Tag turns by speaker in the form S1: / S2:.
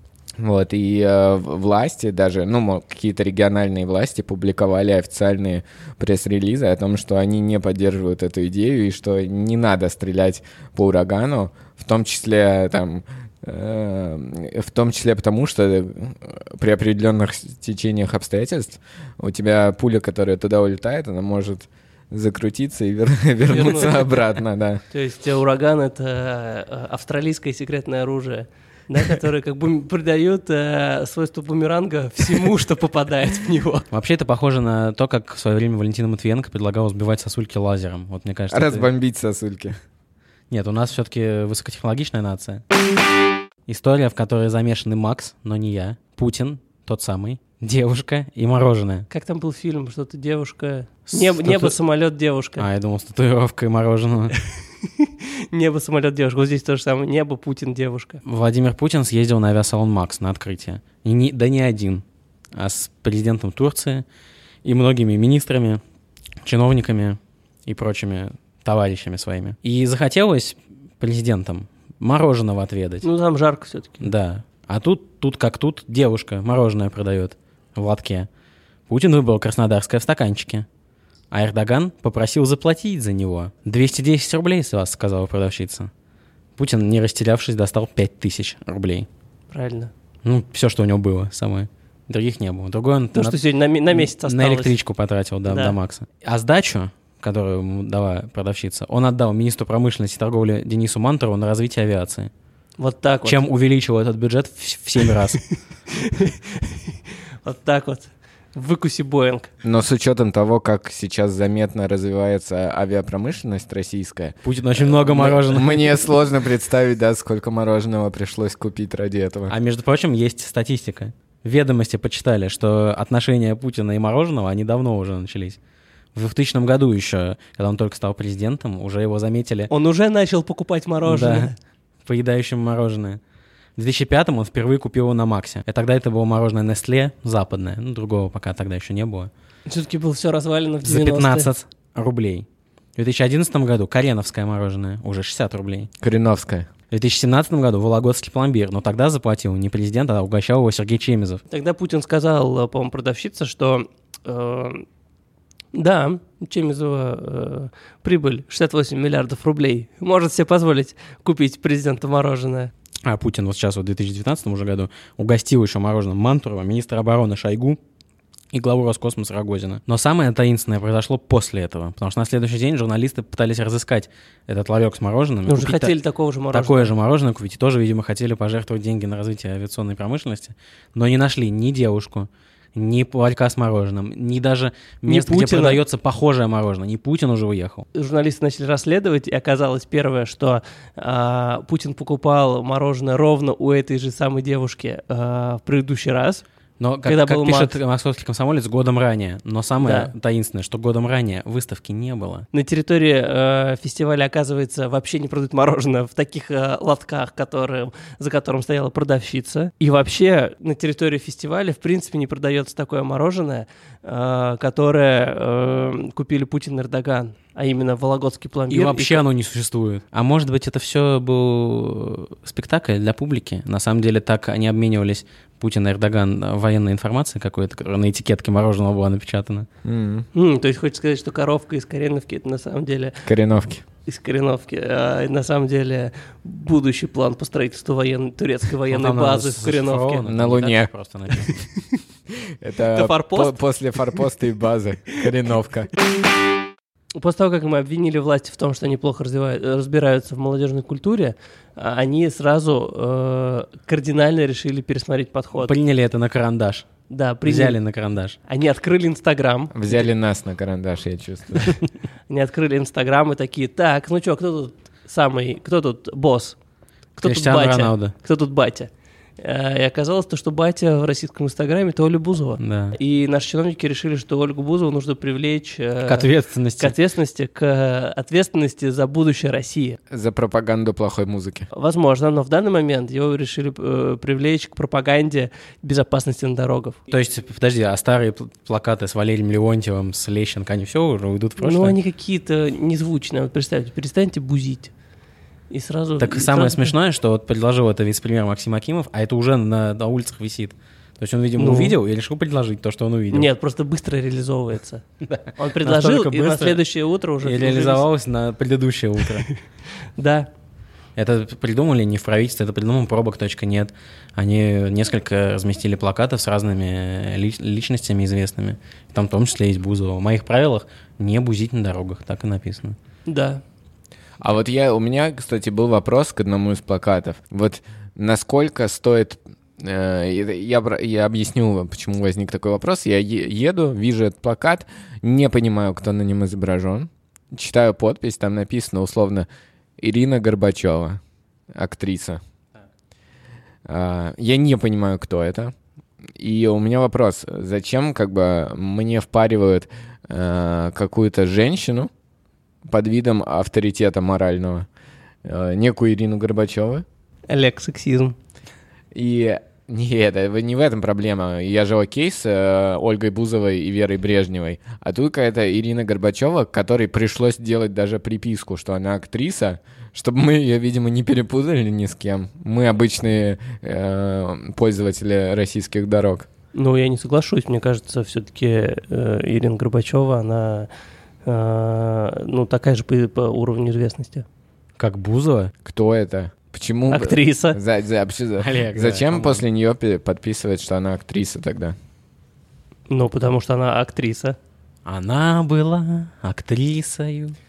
S1: Вот, и э, в- власти даже, ну, мол, какие-то региональные власти публиковали официальные пресс-релизы о том, что они не поддерживают эту идею и что не надо стрелять по урагану, в том числе там э, в том числе потому, что э, при определенных течениях обстоятельств у тебя пуля, которая туда улетает, она может закрутиться и вер- вернуться обратно, да.
S2: То есть э, ураган — это э, австралийское секретное оружие. да, которые как бы придают э, свойство бумеранга всему, что попадает в него.
S3: Вообще это похоже на то, как в свое время Валентина Матвиенко предлагала сбивать сосульки лазером. Вот мне кажется... это-
S1: Разбомбить сосульки.
S3: Нет, у нас все-таки высокотехнологичная нация. История, в которой замешаны Макс, но не я, Путин, тот самый, девушка и мороженое.
S2: Как там был фильм? Что-то девушка...
S3: С-
S2: Небо,
S3: что-то-
S2: небо самолет, девушка.
S3: А, я думал, с татуировкой мороженого.
S2: Небо, самолет, девушка. Вот здесь то же самое. Небо, Путин, девушка.
S3: Владимир Путин съездил на авиасалон «Макс» на открытие. И не- да не один, а с президентом Турции и многими министрами, чиновниками и прочими товарищами своими. И захотелось президентам мороженого отведать.
S2: Ну, там жарко все-таки.
S3: Да. А тут, тут как тут, девушка мороженое продает в лотке. Путин выбрал краснодарское в стаканчике. А Эрдоган попросил заплатить за него. 210 рублей с вас, сказала продавщица. Путин, не растерявшись, достал 5000 рублей.
S2: Правильно.
S3: Ну, все, что у него было самое. Других не было. Другой он на,
S2: Ну, что сегодня на, ме- на месяц осталось.
S3: на электричку потратил да,
S2: Да.
S3: до Макса. А сдачу, которую ему дала продавщица, он отдал министру промышленности и торговли Денису Мантеру на развитие авиации.
S2: Вот так вот.
S3: Чем увеличил этот бюджет в 7 раз.
S2: Вот так вот. Выкуси Боинг.
S1: Но с учетом того, как сейчас заметно развивается авиапромышленность российская,
S3: Путин очень много мороженого.
S1: мне сложно представить, да, сколько мороженого пришлось купить ради этого.
S3: А между прочим, есть статистика. Ведомости почитали, что отношения Путина и мороженого, они давно уже начались. В 2000 году еще, когда он только стал президентом, уже его заметили
S2: Он уже начал покупать мороженое.
S3: Да, поедающим мороженое. В 2005 он впервые купил его на Максе. И тогда это было мороженое Nestle западное. Ну, другого пока тогда еще не было.
S2: Все-таки было все развалено в
S3: За
S2: 90-е.
S3: 15 рублей. В 2011 году Кареновское мороженое уже 60 рублей.
S1: Кореновская.
S3: В 2017 году Вологодский пломбир, но тогда заплатил не президент, а угощал его Сергей Чемизов.
S2: Тогда Путин сказал, э, по-моему, продавщице, что э, да, Чемизова э, прибыль 68 миллиардов рублей может себе позволить купить президента мороженое.
S3: А Путин вот сейчас, вот в 2019 уже году, угостил еще мороженым Мантурова, министра обороны Шойгу и главу Роскосмоса Рогозина. Но самое таинственное произошло после этого, потому что на следующий день журналисты пытались разыскать этот ларек с мороженым. и
S2: Ну, уже
S3: купить та-
S2: хотели такого же мороженого.
S3: Такое же мороженое купить. И тоже, видимо, хотели пожертвовать деньги на развитие авиационной промышленности, но не нашли ни девушку, ни ларька с мороженым, ни даже
S2: Ни
S3: место, где
S2: Путина.
S3: продается похожее мороженое. Не Путин уже уехал.
S2: Журналисты начали расследовать, и оказалось первое, что а, Путин покупал мороженое ровно у этой же самой девушки а, в предыдущий раз.
S3: Но как,
S2: Когда
S3: как
S2: был
S3: пишет московский комсомолец, годом ранее. Но самое
S2: Да.
S3: таинственное, что годом ранее выставки не было.
S2: На территории э, фестиваля, оказывается, вообще не продают мороженое в таких э, лотках, которые, за которым стояла продавщица. И вообще на территории фестиваля, в принципе, не продается такое мороженое, э, которое э, купили Путин и Эрдоган, а именно Вологодский
S3: И
S2: пломбир.
S3: вообще оно не существует. А может быть, это все был э, спектакль для публики? На самом деле, так они обменивались, Путин и Эрдоган, э, военной информацией какой-то, которая на этикетке мороженого была напечатана.
S1: М,
S2: М, то есть хочется сказать, что коровка из Кореновки — это на самом деле
S1: Кореновки.
S2: из Кореновки, а это на самом деле будущий план по строительству военной, турецкой военной
S3: Ну, там
S2: базы
S3: оно
S2: в Кореновке.
S3: зашифровано,
S1: На
S3: не
S1: Луне.
S3: так Просто написано.
S1: Это
S2: Это форпост?
S1: по- после форпоста и базы. Кореновка.
S2: После того, как мы обвинили власти в том, что они плохо развивают- э, разбираются в молодежной культуре, а, они сразу э, кардинально решили пересмотреть подход.
S3: Приняли это на карандаш.
S2: Да, приняли.
S3: Взяли на карандаш.
S2: Они открыли Инстаграм,
S1: Взяли нас на карандаш, я чувствую.
S2: они открыли Инстаграм и такие, так, ну чё, кто тут самый, кто тут босс, кто
S3: Криштиану
S2: тут батя,
S3: Роналдо.
S2: кто тут батя. Э, И оказалось то, что батя в российском Инстаграме это Оля Бузова.
S3: Да.
S2: И наши чиновники решили, что Ольгу Бузову нужно привлечь э,
S3: К ответственности.
S2: к ответственности, к э, ответственности за будущее России.
S1: За пропаганду плохой музыки.
S2: Возможно, но в данный момент его решили э, привлечь к пропаганде безопасности на дорогах.
S3: То есть, подожди, а старые пл- плакаты с Валерием Леонтьевым, с Лещенко, они все уже уйдут в прошлое?
S2: Ну, они какие-то незвучные. Вот представьте, перестаньте бузить. И сразу...
S3: Так
S2: и
S3: самое
S2: сразу-
S3: смешное, что вот предложил это вице-премьер Максим Акимов, а это уже на, на улицах висит. То есть он, видимо,
S2: Ну.
S3: увидел и решил предложить то, что он увидел.
S2: Нет, просто быстро реализовывается. Он предложил,
S3: Настолько
S2: и на
S3: быстро.
S2: следующее утро уже...
S3: И
S2: уже
S3: реализовалось на предыдущее утро.
S2: вис- Да.
S3: Это придумали не в правительстве, это придумал пробок.нет. Они несколько разместили плакатов с разными ли- личностями известными. Там в том числе есть Бузова. В моих правилах не бузить на дорогах, так и написано.
S2: Да.
S1: А вот я, у меня, кстати, был вопрос к одному из плакатов. Вот насколько стоит... э, Я, бра- я объясню, вам, почему возник такой вопрос. Я е- еду, вижу этот плакат, не понимаю, кто на нем изображен. Читаю подпись, там написано условно «Ирина Горбачева, актриса». А, Я не понимаю, кто это. И у меня вопрос, зачем как бы мне впаривают э, какую-то женщину под видом авторитета морального, э, некую Ирину Горбачеву?
S2: Олег, сексизм.
S1: И нет, это не в этом проблема. Я же окей с э, Ольгой Бузовой и Верой Брежневой. А тут какая-то Ирина Горбачева, которой пришлось делать даже приписку, что она актриса, чтобы мы ее, видимо, не перепутали ни с кем. Мы обычные э, пользователи российских дорог.
S2: Ну, я не соглашусь. Мне кажется, все-таки Ирина Горбачева, она э, ну, такая же по, по уровню известности.
S3: Как Бузова?
S1: Кто это?
S3: Ну,
S1: Почему?
S2: Актриса.
S1: За- за- вообще за-
S3: Олег, да,
S1: Зачем
S3: камон.
S1: после нее пе- подписывать, что она актриса тогда?
S2: Ну, потому что она актриса.
S3: Она была актрисою.